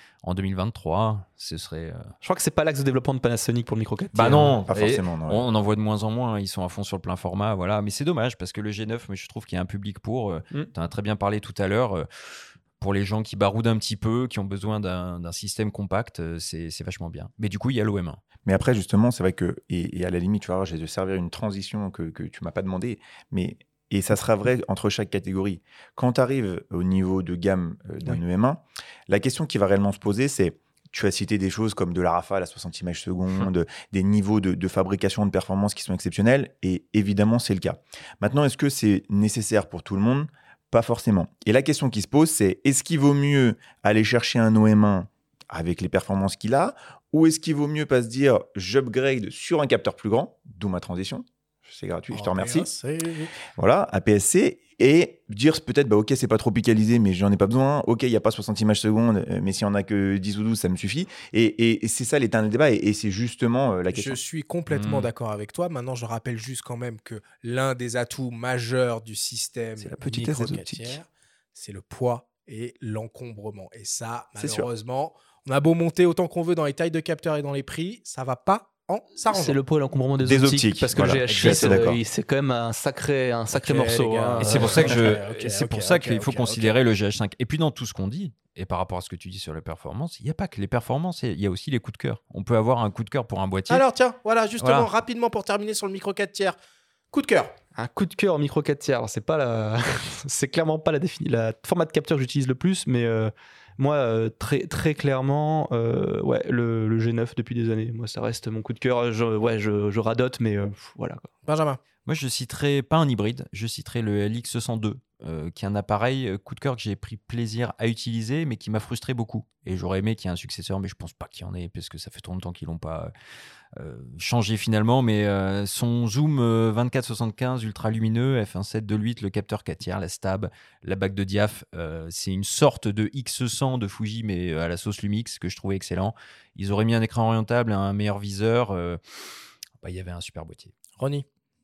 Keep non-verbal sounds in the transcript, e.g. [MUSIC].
En 2023, ce serait. euh, Je crois que c'est pas l'axe de développement de Panasonic pour le micro 4 Bah non, Pas et forcément, non, ouais. On en voit de moins en moins. Ils sont à fond sur le plein format, voilà. Mais c'est dommage parce que le G9, moi, je trouve qu'il y a un public pour. euh, Mm. Tu as très bien parlé tout à l'heure. euh, pour les gens qui baroudent un petit peu, qui ont besoin d'un système compact, euh, c'est c'est vachement bien. Mais du coup, il y a l'OM1. Mais après, justement, c'est vrai que, et, et à la limite, tu vois, j'ai de servir une transition que, que tu m'as pas demandé, mais Et ça sera vrai entre chaque catégorie. Quand tu arrives au niveau de gamme d'un EM1, la question qui va réellement se poser, c'est tu as cité des choses comme de la rafale à 60 images secondes, des niveaux de, de fabrication de performance qui sont exceptionnels, et évidemment, c'est le cas. Maintenant, est-ce que c'est nécessaire pour tout le monde? Pas forcément. Et la question qui se pose, c'est est-ce qu'il vaut mieux aller chercher un OM1 avec les performances qu'il a, ou est-ce qu'il vaut mieux pas se dire j'upgrade sur un capteur plus grand, d'où ma transition, c'est gratuit, je te remercie. Voilà, APS-C, et dire peut-être, bah, ok, c'est pas trop picalisé, mais j'en ai pas besoin. Ok, il n'y a pas 60 images secondes, euh, mais s'il y en a que 10 ou 12, ça me suffit. Et, c'est ça du débat, et, c'est justement euh, la question. Je suis complètement Mmh. d'accord avec toi. Maintenant, je rappelle juste quand même que l'un des atouts majeurs du système la petitesse des micro-4 c'est le poids et l'encombrement. Et ça, C'est malheureusement, on a beau monter autant qu'on veut dans les tailles de capteurs et dans les prix, ça va pas. C'est le poids et l'encombrement des, Des optiques, optiques, Parce que voilà, le je GH6, suis assez d'accord. euh, c'est quand même un sacré, un sacré morceau. hein. Et c'est pour ça que je, c'est pour ça qu'il faut considérer le GH5. Et puis dans tout ce qu'on dit, et par rapport à ce que tu dis sur les performances, il n'y a pas que les performances, il y a aussi les coups de cœur. On peut avoir un coup de cœur pour un boîtier. Alors tiens, voilà, justement, Voilà. rapidement pour terminer sur le micro 4 tiers. Coup de cœur. Un coup de cœur micro 4 tiers. Alors, c'est pas la, [LAUGHS] c'est clairement pas la défini, la format de capteur que j'utilise le plus, mais euh, moi euh, très très clairement, euh, ouais, le, le G9 depuis des années. Moi, ça reste mon coup de cœur. Je, ouais, je, radote, mais euh, voilà. Benjamin. Moi, je citerai pas un hybride, je citerai le LX102, euh, qui est un appareil euh, coup de cœur que j'ai pris plaisir à utiliser, mais qui m'a frustré beaucoup. Et j'aurais aimé qu'il y ait un successeur, mais je pense pas qu'il y en ait, parce que ça fait trop longtemps qu'ils l'ont pas euh, changé finalement. Mais son zoom euh, 24-75 ultra lumineux, f1.7 de 8, le capteur 4 tiers, la stab, la bague de diaph, c'est une sorte de X100 de Fuji, mais à la sauce Lumix, que je trouvais excellent. Ils auraient mis un écran orientable, un meilleur viseur. bah, il y avait un super boîtier. Ronnie.